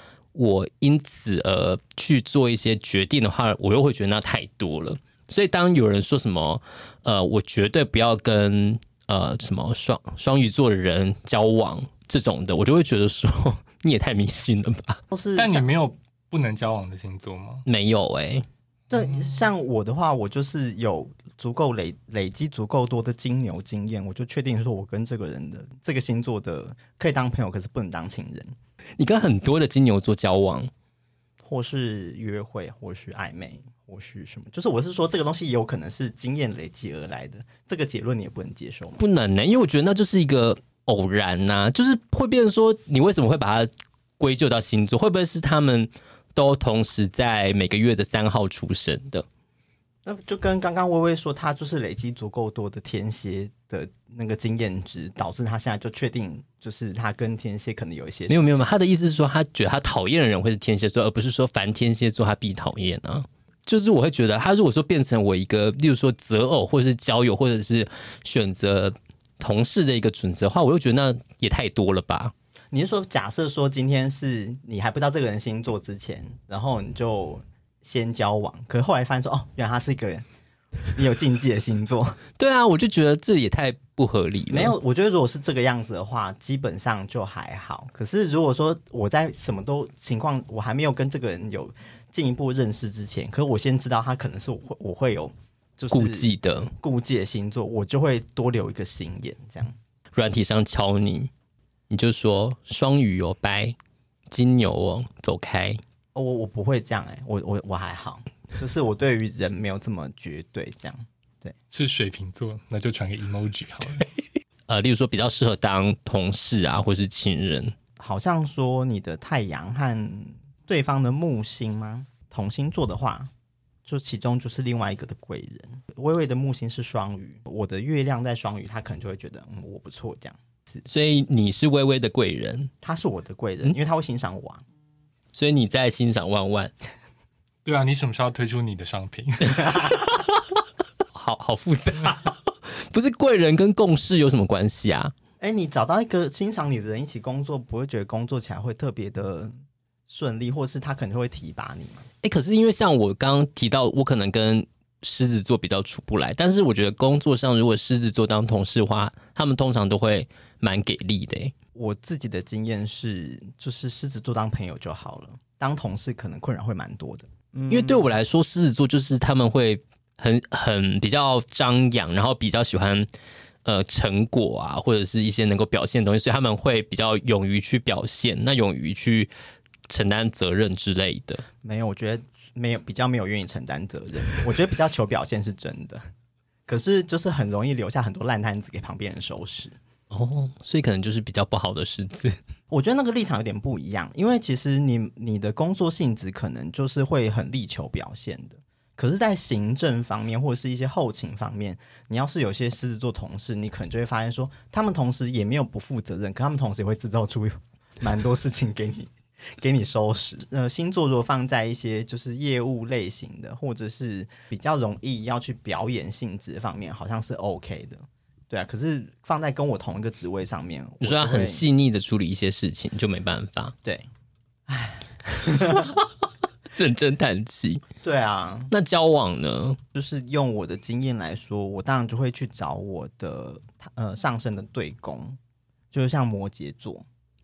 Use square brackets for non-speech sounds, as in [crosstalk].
我因此而去做一些决定的话，我又会觉得那太多了。所以当有人说什么，呃，我绝对不要跟呃什么双双鱼座的人交往这种的，我就会觉得说 [laughs] 你也太迷信了吧？都是但你像没有不能交往的星座吗？没有哎、对像我的话，我就是有足够累累积足够多的金牛经验，我就确定说我跟这个人的这个星座的可以当朋友，可是不能当情人，你跟很多的金牛座交往，或是约会，或是暧昧。或是什么？就是我是说，这个东西也有可能是经验累积而来的，这个结论你也不能接受吗？不能呢、因为我觉得那就是一个偶然呐、就是会变成说，你为什么会把它归咎到星座？会不会是他们都同时在每个月的三号出生的？那就跟刚刚微微说，他就是累积足够多的天蝎的那个经验值，导致他现在就确定，就是他跟天蝎可能有一些没有没有，没事有他的意思是说，他觉得他讨厌的人会是天蝎座，而不是说凡天蝎座他必讨厌啊。就是我会觉得，他如果说变成我一个，例如说择偶，或者是交友，或者是选择同事的一个准则的话，我又觉得那也太多了吧。情。你是说，假设说今天是你还不知道这个人星座之前，然后你就先交往，可是后来发现说，哦，原来他是一个人。你有禁忌的星座对啊，我就觉得这也太不合理了。没有？我觉得如果是这个样子的话，基本上就还好。可是如果说我在什么都情况，我还没有跟这个人有进一步认识之前，可是我先知道他可能是我会我会有就是顾忌的，顾忌的星座，我就会多留一个心眼，这样软体上敲你，你就说双鱼哦，拜，金牛哦，走开。哦我我不会这样哎、我我我还好，就是我对于人没有这么绝对这样。是水瓶座，那就传个 emoji 好 [laughs] 了。呃，例如说比较适合当同事啊，或是情人。好像说你的太阳和对方的木星吗？同星座的话，就其中就是另外一个的贵人。微微的木星是双鱼，我的月亮在双鱼，他可能就会觉得嗯我不错这样，所以你是微微的贵人，他是我的贵人，因为他会欣赏我、啊。所以你在欣赏万万，对啊，你什么时候推出你的 [laughs] 商品？好好复杂。 [laughs] 不是贵人跟共事有什么关系啊？哎，你找到一个欣赏你的人一起工作，不会觉得工作起来会特别的嗯顺利，或是他可能会嗯提拔你吗？哎、可是因为像我刚刚提到，我可能跟狮子座比较处不来，但是我觉得工作上如果狮子座当同事的话，他们通常都会蛮给力的、欸。我自己的经验是，就是狮子座当朋友就好了，当同事可能困扰会蛮多的。因为对我来说，狮子座就是他们会很很比较张扬，然后比较喜欢呃成果啊，或者是一些能够表现的东西，所以他们会比较勇于去表现，那勇于去承担责任之类的。没有，我觉得没有比较没有愿意承担责任，我觉得比较求表现是真的，可是就是很容易留下很多烂摊子给旁边人收拾。哦，所以可能就是比较不好的狮子。我觉得那个立场有点不一样，因为其实你你的工作性质可能就是会很力求表现的，可是，在行政方面或者是一些后勤方面，你要是有些狮子座同事，你可能就会发现说，他们同时也没有不负责任，可他们同时也会制造出 [laughs] 蛮多事情给你。给你收拾。呃，星座如果放在一些就是业务类型的，或者是比较容易要去表演性质方面，好像是 OK 的，对啊。可是放在跟我同一个职位上面， [laughs] 你说我要就很会细腻的处理一些事情，就没办法，对， [laughs] 认真叹气。对啊，那交往呢？就是用我的经验来说，我当然就会去找我的呃上升的对宫，就是像摩羯座